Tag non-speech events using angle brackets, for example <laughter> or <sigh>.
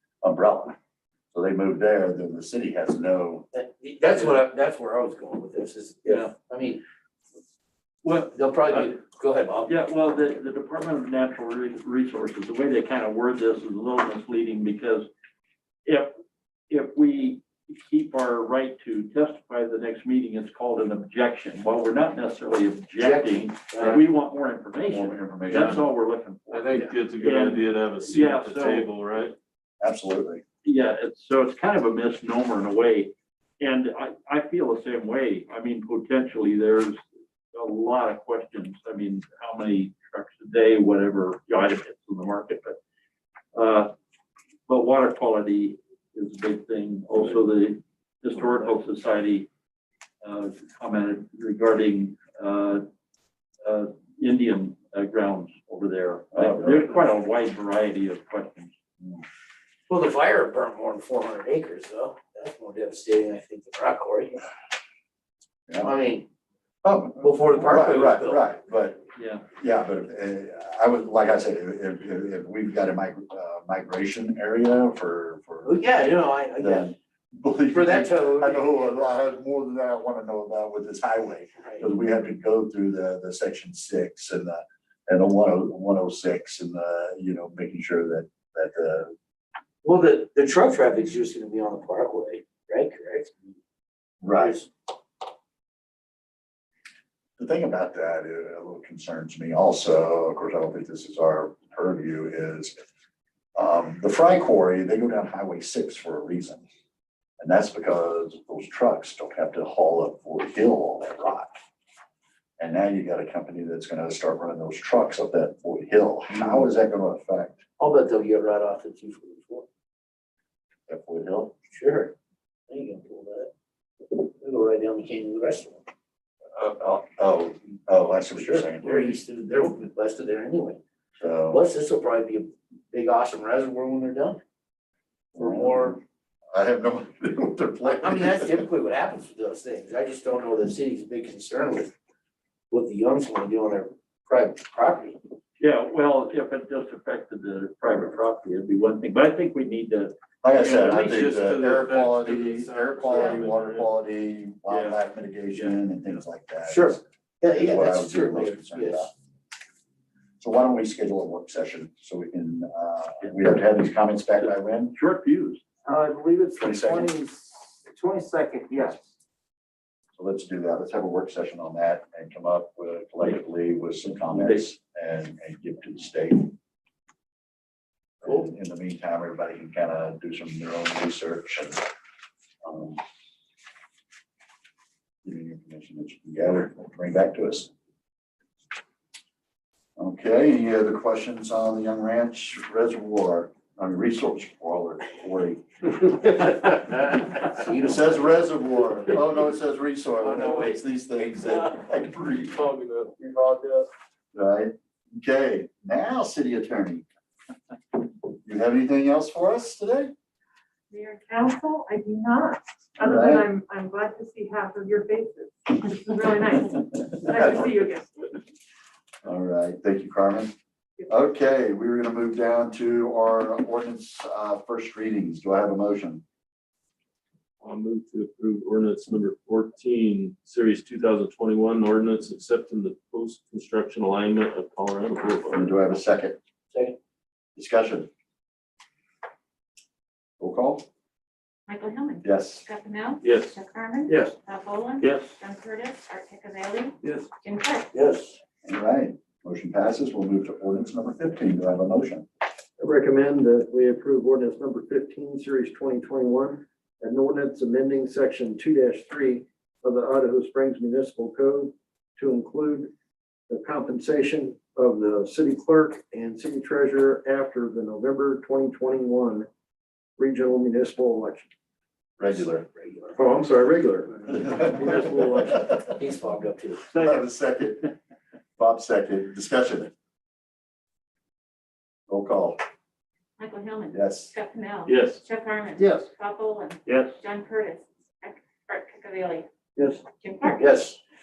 umbrella. So they move there, then the city has no, That, that's what I, that's where I was going with this, is, you know, I mean, Well, they'll probably, be- go ahead, Bob. yeah, well, the, the Department of Natural Re- Resources, the way they kind of word this is a little misleading because if, if we keep our right to testify at the next meeting, it's called an objection. While we're not necessarily objecting, we want more More information. That's information. all we're looking I for. think it's a good Yeah. idea to have a seat Yeah, at the so- table, right? absolutely. Yeah, it's, so it's kind of a misnomer in a way. And I, I feel the same way. I mean, potentially there's a lot of questions. I mean, how many trucks a day, whatever, you know, I don't get from the market, but, uh, but water quality is a big thing. Also, the Historical Society, uh, commented regarding, uh, uh, Indian uh, grounds over there. Uh, Oh, really? There's quite a wide variety of questions. Well, the fire burned more than four hundred acres, though, that's more devastating, I think, than rock quarry. Yeah. I mean, Oh, before the parkway right, was right, built. Right, but Yeah. Yeah, but uh, I would, like I said, if, if, if we've got a mig- uh, migration area for, Well, for. Yeah, you know, I, I guess, then believe for that me, toad. I know, a lot- I have more than that I want to know about with this highway, Right. because we had to go through the, the section six and the, and the one oh, one oh six and the, you know, making sure that, that uh, the. Well, the, the truck traffic's just gonna be on the parkway, right, correct? There's- The thing about that, it a little concerns me also, of course, I don't think this is our purview, is um, the fry quarry, they go down Highway six for a reason. And that's because those trucks don't have to haul up Fort Hill all that rock. And now you got a company that's gonna start running those trucks up that Fort Hill. How is that gonna affect I'll bet they'll get right off the two forty-four. that Fort Hill? Sure. I ain't gonna pull that. They go right down the canyon to the restaurant. Oh, oh, oh, I see what you're saying. They're east of, they're west of there anyway. So, Plus, this will probably be a big awesome reservoir when they're done. Or more, I have no <laughs> idea what they're planning. I mean, that's typically what happens with those things. I just don't know the city's big concern with what the youngs wanna do on their private property. Yeah, well, if it just affected the private property, it'd be one thing, but I think we need to, Like I said, I Yeah, think just to the the air effects of the quality, sound air quality, environment, water yeah. quality, wildlife mitigation and things like that. Sure. Yeah, That's yeah, what I that's was really true, most Mayor. concerned about. yes. So why don't we schedule a work session so we can, uh, we have to have these comments back by when? short views. Uh, I believe it's the 22nd. twenty, twenty-second, yes. So let's do that. Let's have a work session on that and come up with collectively with some comments and, and give to the state. Cool. And In the meantime, everybody can kind of do some of their own research and, um, give you the information that you can gather, bring back to us. Okay, any other questions on the Young Ranch Reservoir, on Resource Boiler Forty? It says reservoir. Oh, no, it says resource. Oh, no, wait. It's these things that I can read. Talking about- Right, okay, now, city attorney. You have anything else for us today? Mayor and council, I do not, other than Right. I'm, I'm glad to see half of your faces. This is really nice. Nice to see you again. <laughs> All right, thank you, Carmen. Okay, we were gonna move down to our ordinance, uh, first readings. Do I have a motion? I'll move to approve ordinance number fourteen, series two thousand twenty-one, ordinance accepting the post-construction alignment of Colorado And Boulevard. do I have a second? Second. Discussion? Roll call? Michael Hillman. Yes. Scott Pennell. Yes. Jeff Harmon. Yes. Bob Boland. Yes. John Curtis. Art Picavalli. Yes. Jim Clark. Yes, All right, motion passes. We'll move to ordinance number fifteen. Do I have a motion? I recommend that we approve ordinance number fifteen, series twenty twenty-one, an ordinance amending section two three of the Idaho Springs Municipal Code to include the compensation of the city clerk and city treasurer after the November twenty twenty-one regional municipal election. Regular. Oh, I'm sorry, regular. Municipal election. Have he's fogged up too. a second. Bob second. Discussion? Roll call. Michael Hillman. Yes. Scott Pennell. Yes. Jeff Harmon. Yes. Bob Boland. Yes. John Curtis. Art Picavalli. Yes. Jim Clark. Yes.